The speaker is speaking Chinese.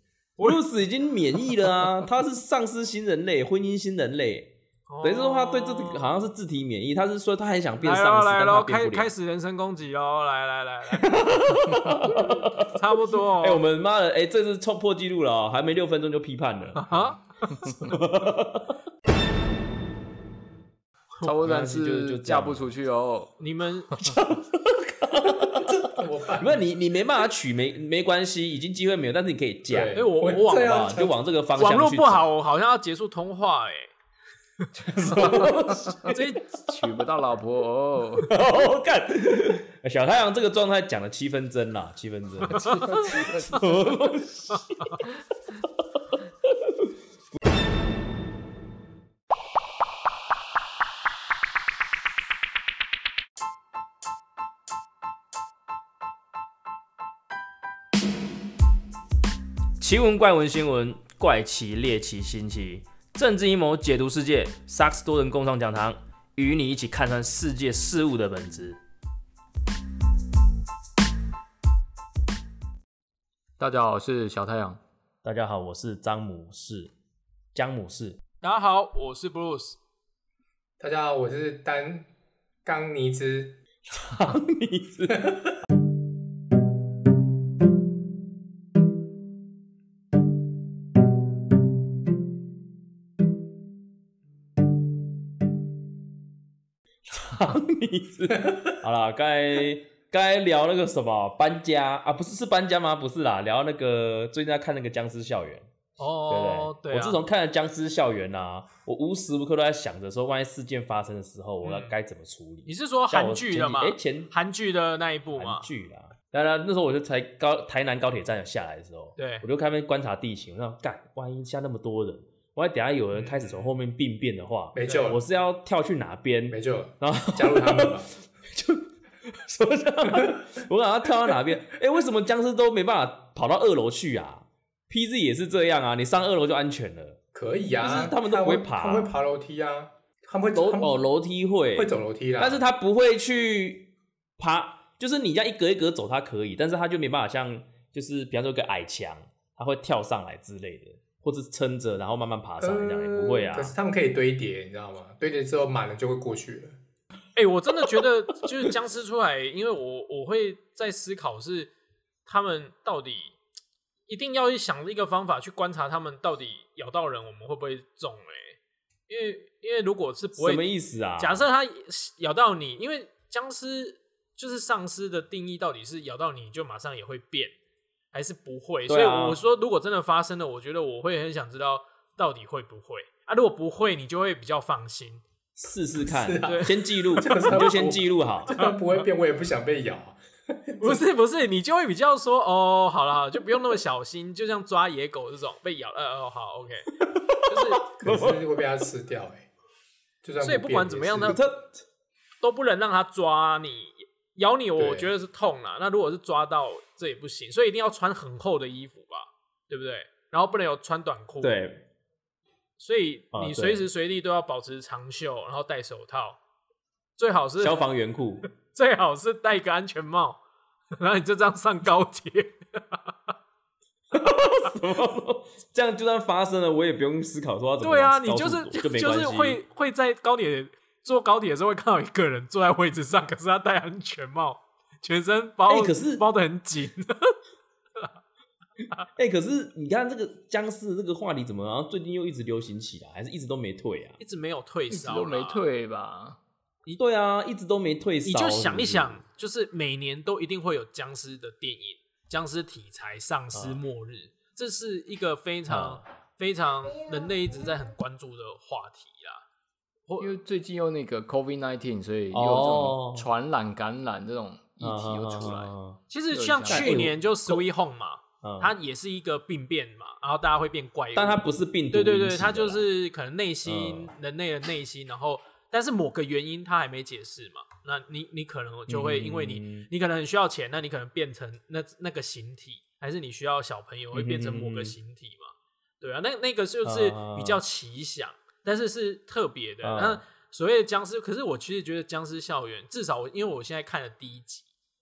我六死已经免疫了啊， 他是丧尸新人类，婚姻新人类，哦等于是说他对这个好像是自体免疫，他是说他很想变来丧喽尸，来但他喽，变开不了开。始人身攻击喽！来来 来来，差不多哦。哎、我们妈的，哎、这是冲破纪录了、哦，还没六分钟就批判 了。啊，超过但没关系就是就这样啊嫁不出去哦。你们我爸没有你，你没办法取，没没关系，已经机会没有，但是你可以加，对哎我会我往这啊，样就往这个方向去网走。络不好，我好像要结束通话 哎。这一娶不到老婆哦， 哦， 干！哎小太阳这个状态讲了七分真啦，七分真，什么东西？奇闻怪闻新闻，怪奇猎奇新奇，政治阴谋解读世界，萨克斯多人共创讲堂。与你一起看穿世界事物的本质。大家好，我是小太阳。大家好，我是张姆士，姜姆士。 大家好，我是 Bruce。大家好，我是丹冈尼兹。你是长椅子。 好啦，该该聊那个什么搬家啊？不是是搬家吗？不是啦，聊那个最近在看那个《僵尸校园》。哦，对不对？对啊，我自从看了《僵尸校园》啊，我无时无刻都在想着说，万一事件发生的时候，我要嗯该怎么处理？你是说韩剧的吗哎，？诶前韩剧的那一部吗韩？剧啦。当然，那时候我就才高台南高铁站下来的时候，对我就开始观察地形，我想干，万一下那么多人，万一等下有人开始从后面病变的话，没救了我是要跳去哪边？没救了，然后 加入他们吧。就什么叫？我想要跳到哪边？哎、为什么僵尸都没办法跑到二楼去啊？PZ 也是这样啊，你上二楼就安全了。可以啊，但是他们都不会爬他们会爬楼梯啊，他们会楼他们哦楼梯会会走楼梯啊啦。但是他不会去爬，就是你这样一格一格走，他可以，但是他就没办法像就是比方说有个矮墙，他会跳上来之类的，或者撑着然后慢慢爬上来这呃样、也不会啊呃可。是他们可以堆叠，你知道吗？堆叠之后满了就会过去了。哎、我真的觉得就是僵尸出来，因为我我会在思考是他们到底一定要想一个方法去观察他们到底咬到人，我们会不会中、欸？因为因为如果是不什么会，意思啊？假设它咬到你，因为僵尸就是丧尸的定义到底是咬到你就马上也会变，还是不会？所对以啊我说，如果真的发生了，我觉得我会很想知道到底会不会啊？如果不会，你就会比较放心。试试看，是啊对先 记录，样是你就先记录好。他不会变，我也不想被咬啊。不是不是，你就会比较说哦，好了好了，就不用那么小心，就像抓野狗这种被咬了，呃哦好，OK， 可是会被它吃掉哎、欸。就算所以不管怎么样呢呢，他都不能让它抓你，咬你我对觉得是痛啦。那如果是抓到，这也不行，所以一定要穿很厚的衣服吧，对不对？然后不能有穿短裤，，对所以啊你对随时随地都要保持长袖，然后戴手套，最好是消防员库， 最好是戴一个安全帽，然后你就这样上高铁。什么这样就算发生了，我也不用思考说要怎么对啊，往你高处就是躲就没是关系会会在高铁坐高铁的时候会看到一个人坐在位置上，可是他戴安全帽，全身包、哎可是包的很紧。哎、可是你看这个僵尸这个话题怎么，然后最近又一直流行起来，还是一直都没退啊？一直没有退一直烧，都没。退吧？对啊，一直都没退烧。你就想一是啊想，就是每年都一定会有僵尸的电影、僵尸题材、丧尸啊末日，这是一个非不是，常、非常人类一直在很关注的话题啊啦。因为最近又那个 COVID nineteen，所以又有这哦种传染、感染这种议啊题又出来。其实像有一项去年就 Sweet Home 嘛，嗯它也是一个病变嘛，然后大家会变怪物。但它不是病毒啊对引起的啦，对对，他就是可能内心、嗯人类的内心，然后但是某个原因他还没解释嘛，那你你可能就会因为你、嗯你可能很需要钱，嗯那你可能变成那那个形体，还是你需要小朋友会变成某个形体嘛？对啊，那那个就是啊比较奇想，但是是特别的。啊那所谓的僵尸，可是我其实觉得僵尸校园，至少我因为我现在看了第一集，